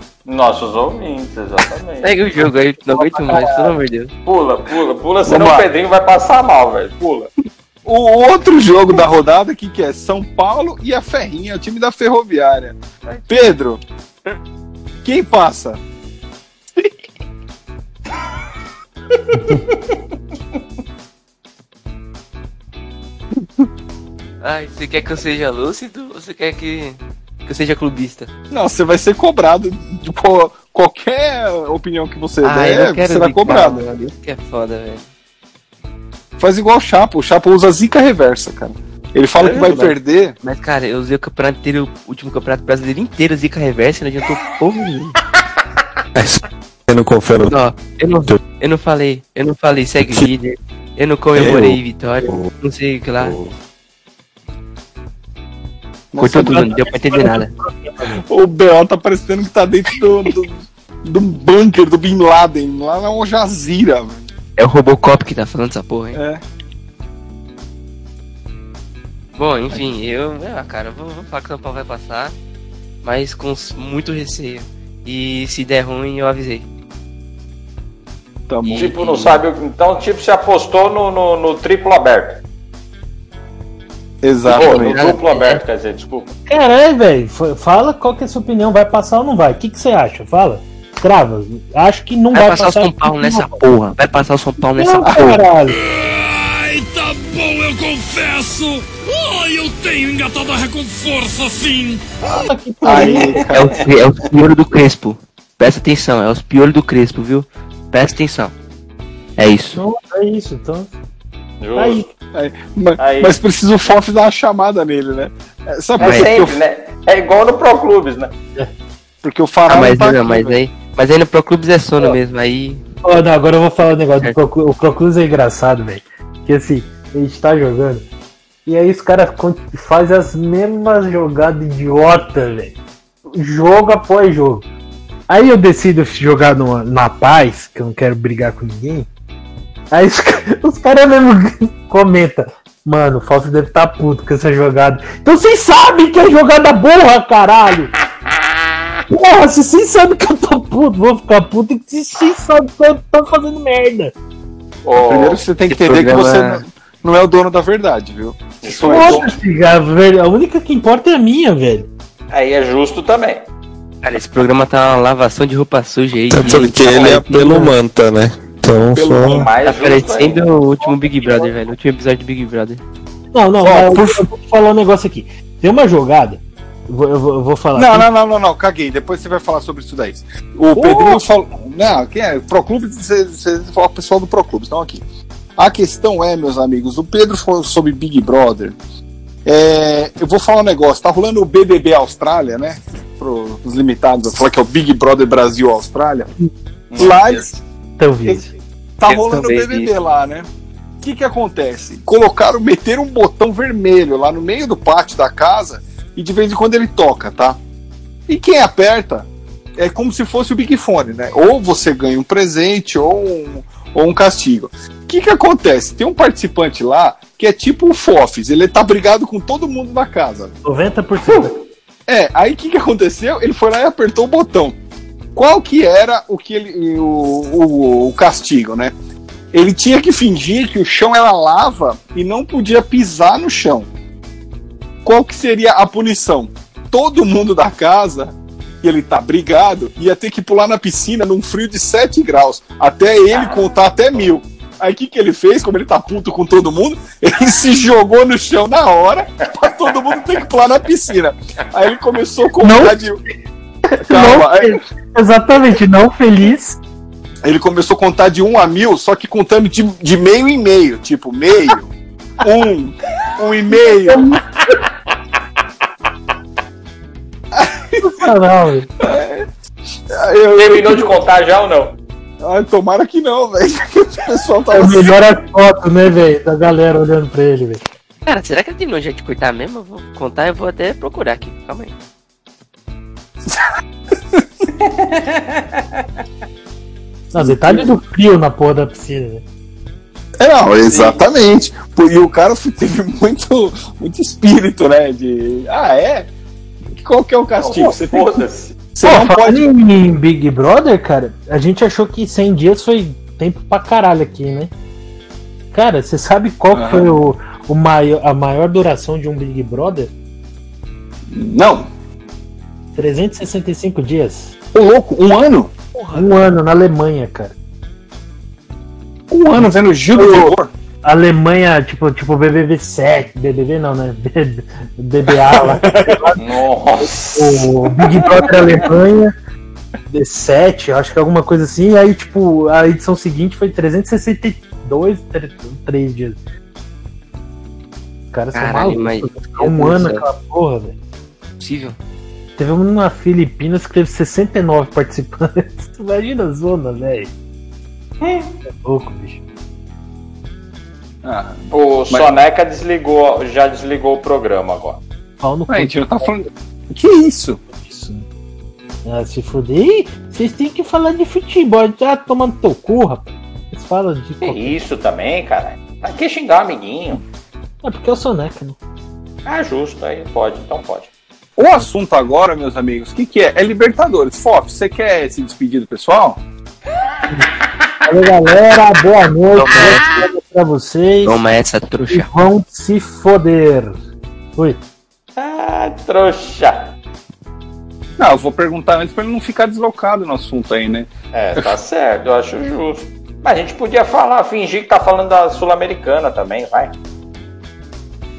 Nossos ouvintes, exatamente. Segue o jogo aí, não aguento mais, pelo amor de Deus. Pula, pula, pula, senão Vamos o. Pedrinho vai passar mal, velho. Pula. O outro jogo da rodada aqui que é São Paulo e a Ferrinha, o time da Ferroviária. Pedro, quem passa? Ai, você quer que eu seja lúcido ou você quer que, que eu seja clubista? Não, você vai ser cobrado de qual- qualquer opinião que você ah, eu der, não quero será cobrado. Isso que é foda, velho. Faz igual o Chapo, o Chapo usa zica reversa, cara. Ele fala que vai perder. Mas, cara, eu usei o campeonato inteiro, o último campeonato brasileiro inteiro, zica reversa, e não adiantou porra nenhuma. Você não confia no Ó, eu não, eu não falei, eu não falei, segue o líder, eu não comemorei vitória, não sei o que lá. Nossa, Cortou tudo, não deu pra entender nada. O BO tá parecendo que tá dentro do, do, do bunker do Bin Laden, lá na Al Jazeera, velho. É o Robocop que tá falando essa porra, hein? É. Bom, enfim, eu. Ah, cara, vou, vou falar que o São Paulo vai passar, mas com s- muito receio. E se der ruim, eu avisei. Tá bom. Tipo, não sabe. o- Então, tipo, se apostou no, no, no triplo aberto. Pô, no Exatamente. duplo aberto, quer dizer, desculpa. Caralho, velho. fa- Fala qual que é a sua opinião. Vai passar ou não vai? O que, que você acha? Fala. Crava. Acho que não Vai vai, passar o São Paulo nessa porra. Vai passar o São Paulo nessa Não, porra. caralho. Ai, tá bom, eu confesso. Ai, eu tenho engatado a com força, sim. Que. Aí, É cara. os, é os piolhos do Crespo. Presta atenção, é os piolhos do Crespo, viu? Presta atenção. É isso. Não, é isso. Então. Aí. aí, mas, Aí. mas precisa o FOF dar uma chamada nele, né? É, Sabe É sempre, né? É igual no Pro Clubes, né? porque o Farol Ah, mas, tá não, aqui, mas aí. Mas aí no Pro Clubes é sono mesmo. Aí. Ó, não, agora eu vou falar um negócio. do É. Proclu- O Proclus é engraçado, velho. Que assim, a gente tá jogando. E aí os caras fazem as mesmas jogadas idiota, velho. Jogo após jogo. Aí eu decido jogar numa, na paz, que eu não quero brigar com ninguém. Aí os, ca- os caras mesmo comentam. Mano, o Fausto deve estar puto com essa jogada. Então vocês sabem que é jogada burra, caralho! Porra, se vocês sabem que eu tô puto, vou ficar puto e se vocês sabem que eu tô fazendo merda. Ô, Primeiro você tem que entender que você não, não é o dono da verdade, viu? isso é. A única que importa é a minha, velho. Aí é justo também. Cara, esse programa tá uma lavação de roupa suja aí. É que porque tá ele é parecendo- pelo manta, né? Então só. Mais Tá parecendo ainda. o último Big Brother, velho. O último episódio do Big Brother. Não, não, por eu, eu vou falar um negócio aqui. Tem uma jogada. Eu vou, eu vou, eu vou falar. Não, não, não, não, não, caguei. Depois você vai falar sobre isso daí. O Pedrinho falou. Não, quem é? Pro Clube, você, você fala o pessoal do Pro Clube, estão aqui. A questão é, meus amigos, o Pedro falou sobre Big Brother. É, eu vou falar um negócio, tá rolando o BBB Austrália, né? Para os limitados, eu falar que é o Big Brother Brasil Austrália. Lá eles Então, vídeo. Tá Eu rolando o BBB vi. lá, né? O que que acontece? Colocaram, meteram um botão vermelho lá no meio do pátio da casa e de vez em quando ele toca, tá? E quem aperta é como se fosse o Big Fone, né? Ou você ganha um presente ou um, ou um castigo. O que que acontece? Tem um participante lá que é tipo o Fofis, ele tá brigado com todo mundo da casa. 90%. É, aí o que, que aconteceu? Ele foi lá e apertou o botão. Qual que era o que ele, o, o, o castigo, né? Ele tinha que fingir que o chão era lava e não podia pisar no chão. Qual que seria a punição? Todo mundo da casa, ele tá brigado, ia ter que pular na piscina num frio de 7 graus, até ele contar até mil. Aí o que, que ele fez? Como ele tá puto com todo mundo, ele se jogou no chão na hora pra todo mundo ter que pular na piscina. Aí ele começou a contar de. Calma, aí Exatamente, não feliz. ele começou a contar de 1 a mil, só que contando de, de meio em meio. Tipo, meio, um, um e meio. Aí eu- Terminou de contar já ou não? Ai, tomara que não, velho. O pessoal É tava o melhor as fotos, né, velho? Da galera olhando pra ele, velho. Cara, será que ele terminou já de cortar mesmo? Eu vou contar, eu vou até procurar aqui. Calma aí. Não, detalhe do frio na porra da piscina, velho. É, não, exatamente. E o cara teve muito, muito espírito, né? De. Ah, é? Qual que é o castigo? Você, tem você Pô, não pode. em Big Brother, cara, a gente achou que 100 dias foi tempo pra caralho aqui, né? Cara, você sabe qual que Aham. foi o, o maior, a maior duração de um Big Brother? Não. 365 dias. Ô, louco, um ano? Um ano na Alemanha, cara. Um ano vendo Gil do Vigor. Alemanha, tipo, tipo BBB 7, BBB não, né? BBA lá. Nossa. o Big Brother Alemanha, D7, acho que alguma coisa assim. E aí, tipo, a edição seguinte foi 362, 3 dias. Os caras são Caralho, malucos. Ficou um ano aquela porra, velho. Possível. Teve uma Filipinas que teve 69 participantes. Imagina a zona, velho. É louco, bicho. Ah, O Soneca desligou, já desligou o programa agora. Pau no a gente não tá falando. Que isso? Isso. Ah, se fuder. Ih, vocês têm que falar de futebol. Tá tomando teu cu, rapaz. Vocês falam de. Que isso também, cara. Pra que xingar amiguinho? É porque eu sou neca, né? Ah, justo, aí pode, então pode. O assunto agora, meus amigos, o que, que é? É Libertadores. Fof, você quer se despedir do pessoal? Valeu, galera. Boa noite. Toma Boa noite pra vocês. Toma essa E trouxa. vão se foder. Oi. Ah, trouxa. Não, eu vou perguntar antes pra ele não ficar deslocado no assunto aí, né? É, tá certo, eu acho justo. Mas a gente podia falar, fingir que tá falando da Sul-Americana também, vai.